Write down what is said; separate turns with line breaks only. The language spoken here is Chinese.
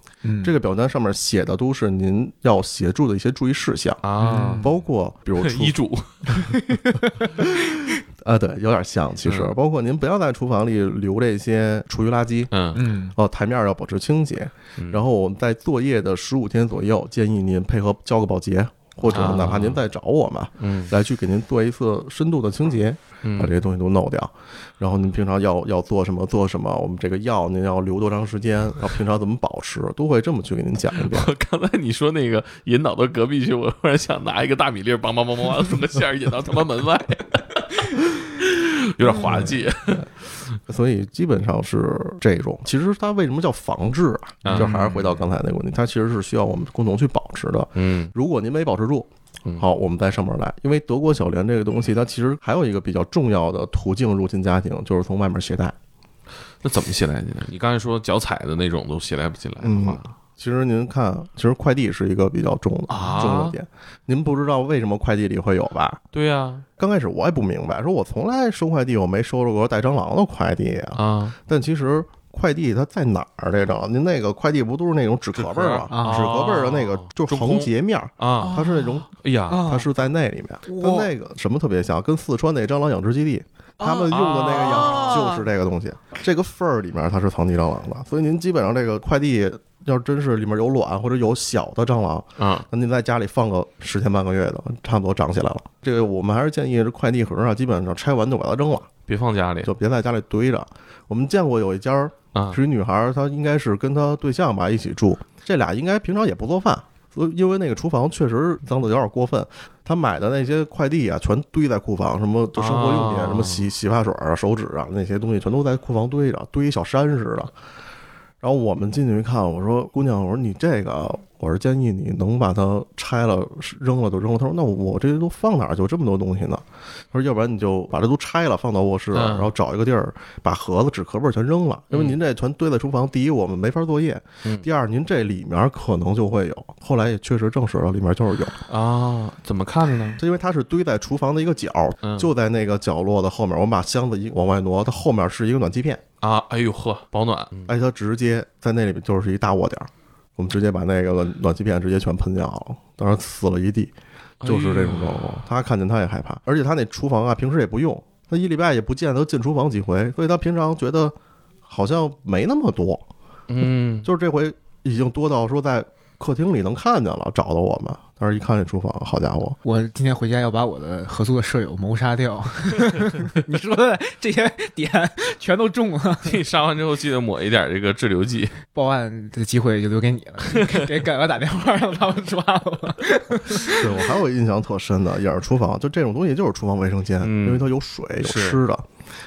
嗯
这个表单上面写的都是您要协助的一些注意事项，
啊，
包括比如 厨
医嘱，
啊，对，有点像，其实
嗯
包括您不要在厨房里留这些厨余垃圾。
嗯，
嗯
哦，台面要保持清洁，
嗯
然后我们在作业的十五天左右，建议您配合交个保洁，或者
啊
哪怕您再找我们，
嗯
来去给您做一次深度的清洁，
嗯
把这些东西都弄掉。然后您平常要要做什么做什么，我们这个药您要留多长时间，然后平常怎么保持，都会这么去给您讲一遍。
我刚才你说那个引导到隔壁去，我忽然想拿一个大米粒儿，梆梆梆梆梆，顺个线儿引到他妈门外，有点滑稽。
所以基本上是这种。其实它为什么叫防治啊？
嗯
就还是回到刚才那个问题，它其实是需要我们共同去保持的。
嗯
如果您没保持住
嗯，
好，我们再上门来。因为德国小蠊这个东西，它其实还有一个比较重要的途径入侵家庭，就是从外面携带。
那怎么携带进来？你刚才说脚踩的那种都携带不进来的话，
其实您看，其实快递是一个比较重的、
啊
重的点。您不知道为什么快递里会有吧？
对呀，
刚开始我也不明白，说我从来收快递我没收着过带蟑螂的快递啊。
啊，
但其实快递它在哪儿这种，您那个快递不都是那种纸壳儿吗
纸壳儿？啊
纸壳儿的那个就是
中空
横截面儿，
啊，
它是那种
哎呀，
啊
它是在那里面，跟
哇
那个什么特别像，跟四川那蟑螂养殖基地，他们用的那个
啊
养就是这个东西，这个缝儿里面它是藏匿蟑螂的，所以您基本上这个快递。要是真是里面有卵或者有小的蟑螂，
啊，
那您在家里放个十天半个月的，差不多长起来了。这个我们还是建议这快递盒啊，基本上拆完就把它扔了，
别放家里
就别在家里堆着。我们见过有一家儿
啊，
是一女孩儿，她应该是跟她对象吧一起住，这俩应该平常也不做饭，所以因为那个厨房确实脏的有点过分。她买的那些快递啊，全堆在库房，什么就生活用品，
啊
什么洗洗发水啊、手纸啊那些东西，全都在库房堆着，堆一小山似的。然后我们进去一看，我说：“姑娘，我说你这个，我是建议你能把它拆了扔了就扔了。”她说：“那我这都放哪儿去？有这么多东西呢？”她说：“要不然你就把这都拆了，放到卧室，
嗯
然后找一个地儿把盒子、纸壳儿全扔了，因为
嗯
您这全堆在厨房。第一，我们没法作业；
嗯
第二，您这里面可能就会有。后来也确实证实了，里面就 是有，
啊，怎么看的呢？
它因为它是堆在厨房的一个角，
嗯
就在那个角落的后面。我们把箱子一往外挪，它后面是一个暖气片，
啊，哎呦呵，保暖，
而且它直接在那里面就是一大窝点儿。我们直接把那个暖气片直接全喷掉了，当然死了一地，就是这种
哎
状况。他看见他也害怕，而且他那厨房啊，平时也不用，他一礼拜也不见得进厨房几回，所以他平常觉得好像没那么多。
嗯，
就是这回已经多到说在客厅里能看见了，找到我们。但是一看这厨房，好家 伙，
我今天回家要把我的合租的舍友谋杀掉。你说的这些点全都中了，
你杀完之后记得抹一点这个滞留剂。
报案的机会就留给你了，给给赶快打电话让他们抓我。
对我还有印象特深的，也是厨房，就这种东西就是厨房卫生间，
嗯
因为它有水有
是
吃的。